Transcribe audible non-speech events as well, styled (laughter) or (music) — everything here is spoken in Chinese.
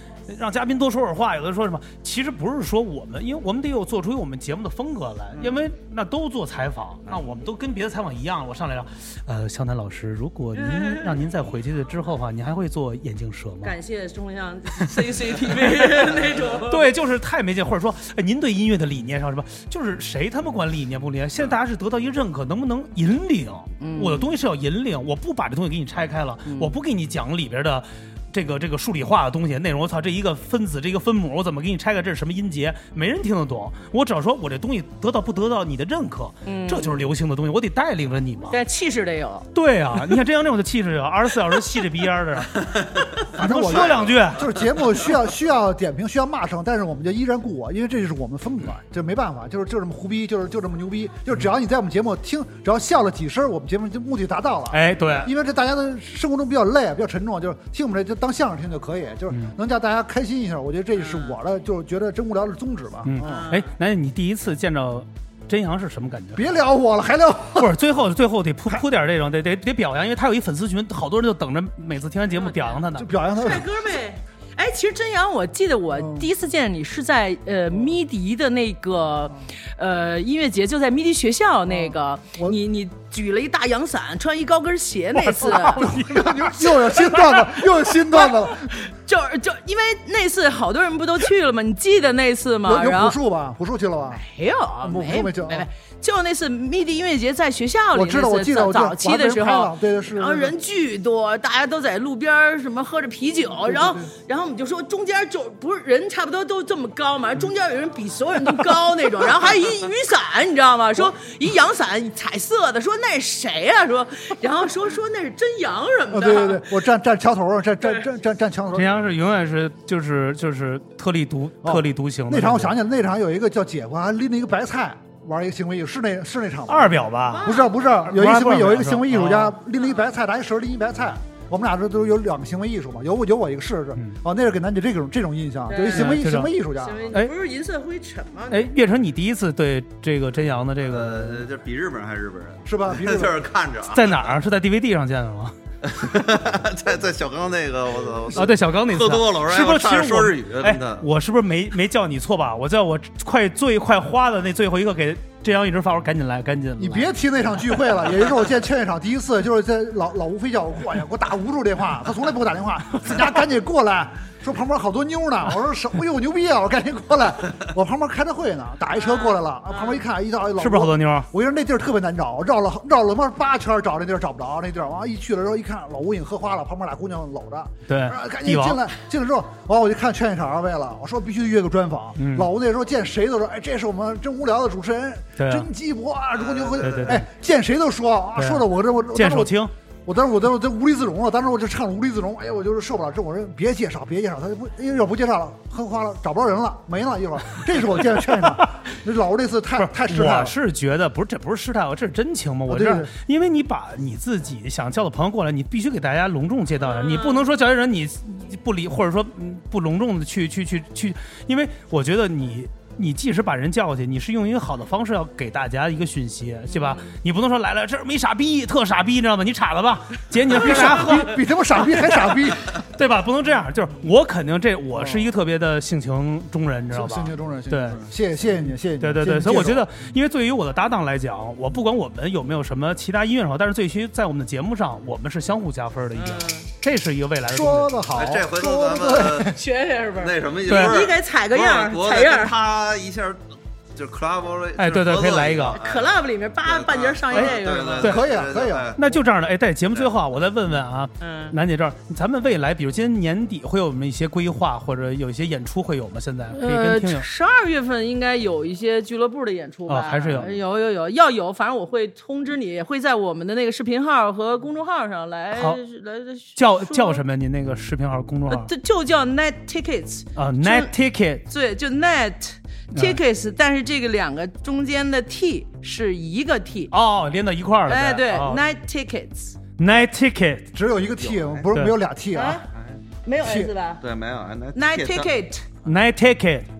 让嘉宾多说会儿话，有的说什么，其实不是说我们，因为我们得有做出我们节目的风格来，因嗯为那都做采访，那我们都跟别的采访一样，我上来了，呃，湘南老师，如果您嗯让您再回去之后的话，您还会做眼镜蛇吗？感谢中央 (laughs) CCTV 那种。 (laughs) 对，就是太没劲，或者说，哎，您对音乐的理念上什么？就是谁他妈管理念不理念？现在大家是得到一个认可，能不能引领？我的东西是要引领，我不把这东西给你拆开了，我不给你讲里边的。这个这个数理化的东西内容，我操，这一个分子这一个分母，我怎么给你拆开这是什么音节，没人听得懂。我只要说我这东西得到不得到你的认可，这就是流行的东西，我得带领着你嘛。但气势得有，对啊，你看真阳这种就气质啊，二十四小时吸着鼻烟儿的，反正我说两句就是节目需要需要点评，需要骂声，但是我们就依然故我，因为这就是我们风格，这没办法，就是就这么胡逼，就是就这么牛逼，就是只要你在我们节目听，只要笑了几声，我们节目就目的达到了。哎，对，因为这大家的生活中比较累，啊比较沉重，就是听我们这就当相声听就可以，就是嗯能叫大家开心一下。我觉得这嗯是我的，就是觉得真无聊的宗旨吧。嗯，哎，楠姐，你第一次见着真阳是什么感觉？别聊我了，还聊不是，最后最后得铺铺点这种，得得得表扬，因为他有一粉丝群，好多人就等着每次听完节目表扬他呢就。表扬他帅哥呗。哎，其实真阳，我记得我嗯第一次见你是在呃咪迪的那个呃音乐节，就在咪迪学校那个，嗯我你你举了一大阳伞，穿一高跟鞋那次，又有新段子，又有新段子了，就就因为那次好多人不都去了吗？你记得那次吗？有有然朴后树吧？朴树去了吧？没有，我哎没我没去啊没没，就那次迷笛音乐节在学校里，我知道那次我记得我早记得早期的时我还被人拍候了，对对是然后是是人巨多，大家都在路边儿什么喝着啤酒，然后然后我们就说中间就不是人差不多都这么高嗯嘛，中间有人比所有人都 (laughs) 高那种，然后还有一雨伞，你知道吗？说一阳伞彩色的，说那是谁呀、说然后说说那是真阳什啊，么的，对对对，我站站桥头上，站站站站站桥头真。阳是永远是就是就是特立独哦特立独行的那场我想起起来，那场有一个叫姐夫还拎了一个白菜玩一个行为艺术，是那是那场吗？二表吧，不是不是，有一玩个行儿为不了有一是个吧行为艺术家哦拎了一白菜，拿一绳儿拎一白菜。我们俩这都有两个行为艺术嘛，有我有我一个试试嗯。哦，那是给楠姐这种这种印象，对有一行为对行为艺术家行。为哎不是银色灰尘吗？哎，月成，你第一次对这个真阳的这个呃，就比日本人还是日本人，是吧比日本人 (laughs) 就是看着啊，在哪儿？是在 DVD 上见的吗？ (laughs) 在在小刚那个，我操我操！哦啊，对，小刚那次喝多了我说是不哎我是？差其点实说我日语哎真的，我是不是没没叫你错吧？我叫我快最快花的那最后一个给真阳一直发，我说赶紧来，赶紧来。你别提那场聚会了，也就是我见劝业场第一次，就是在老老吴非叫我过去，给我打无数电话，他从来不给我打电话，你家赶紧过来，说旁边好多妞呢，我说什么哟牛逼啊，我赶紧过来，我旁边开着会呢，打一车过来了，啊旁边一看一到老吴是不是好多妞儿？我跟你说那地儿特别难找，绕了绕了他妈八圈儿找那地儿找不着，那地儿完一去了之后一看老吴已经喝花了，旁边俩姑娘搂着，对啊赶帝紧王进来， (laughs) 进来之后完我就看劝业场二位了，我说必须约个专访，嗯老吴那时候见谁都说，哎这是我们真无聊的主持人，对啊真鸡婆啊，如果牛喝对对，对哎见谁都说啊，对啊说的我这我我当见时手我青，我当时我当时我真无地自容了，当时我就唱无地自容，哎呀，我就是受不了这种人，别介绍，别介绍，他就不因为要不介绍了，喝花了，找不着人了，没了一会儿，这是我见劝场，那老吴这次太太失态我了。是觉得不是，这不是失态，我这是真情嘛。我啊这对样对，因为你把你自己想叫的朋友过来，你必须给大家隆重介绍啊一下，你不能说叫一人你你不理，或者说嗯不隆重的去去去去，因为我觉得你。你即使把人叫过去，你是用一个好的方式要给大家一个讯息，对吧？嗯你不能说来了这儿没傻逼，特傻逼，你知道吗？你岔了吧， (laughs) 姐，你要跟啥喝？比他妈傻逼还傻逼，对吧？不能这样，就是我肯定这我是一个特别的性情中人，你知道吧？啊性情中人，性情对中人谢谢谢谢你，谢谢你，对对谢谢对，你所以我介觉绍得，因为对于我的搭档来讲，我不管我们有没有什么其他音乐上，但是最须在我们的节目上，我们是相互加分的，一定，嗯这是一个未来的东西说的好哎，，这回头说咱得对们学学是不是？那什么，对不是你给踩个样不是儿，踩样我得儿跟。他一下就是 collab，哎对对就是合作可以来一个哎 club 里面叭半截上一对哎这对对个，对可以啊对可以啊对那就这样的，哎，在节目最后啊，我再问问啊，嗯，楠姐这儿，咱们未来，比如今年年底会有我们一些规划，或者有一些演出会有吗？现在可以跟听友呃，十二月份应该有一些俱乐部的演出吧？哦还是有有有有要有，反正我会通知你，也会在我们的那个视频号和公众号上来好来叫叫什么？么呀？您那个视频号、公众号呃，就就叫 Net Tickets，啊，Night Ticket，对，就 Net 嗯 Tickets，但是这个两个中间的 T 是一个 T，哦，连到一块儿了，哎，对哦，Night Tickets， Night Ticket，只有一个 T，不是哎对没有俩 T 啊。没有 T- S 吧对，没有哎那？Night 这 Ticket， Night Ticket，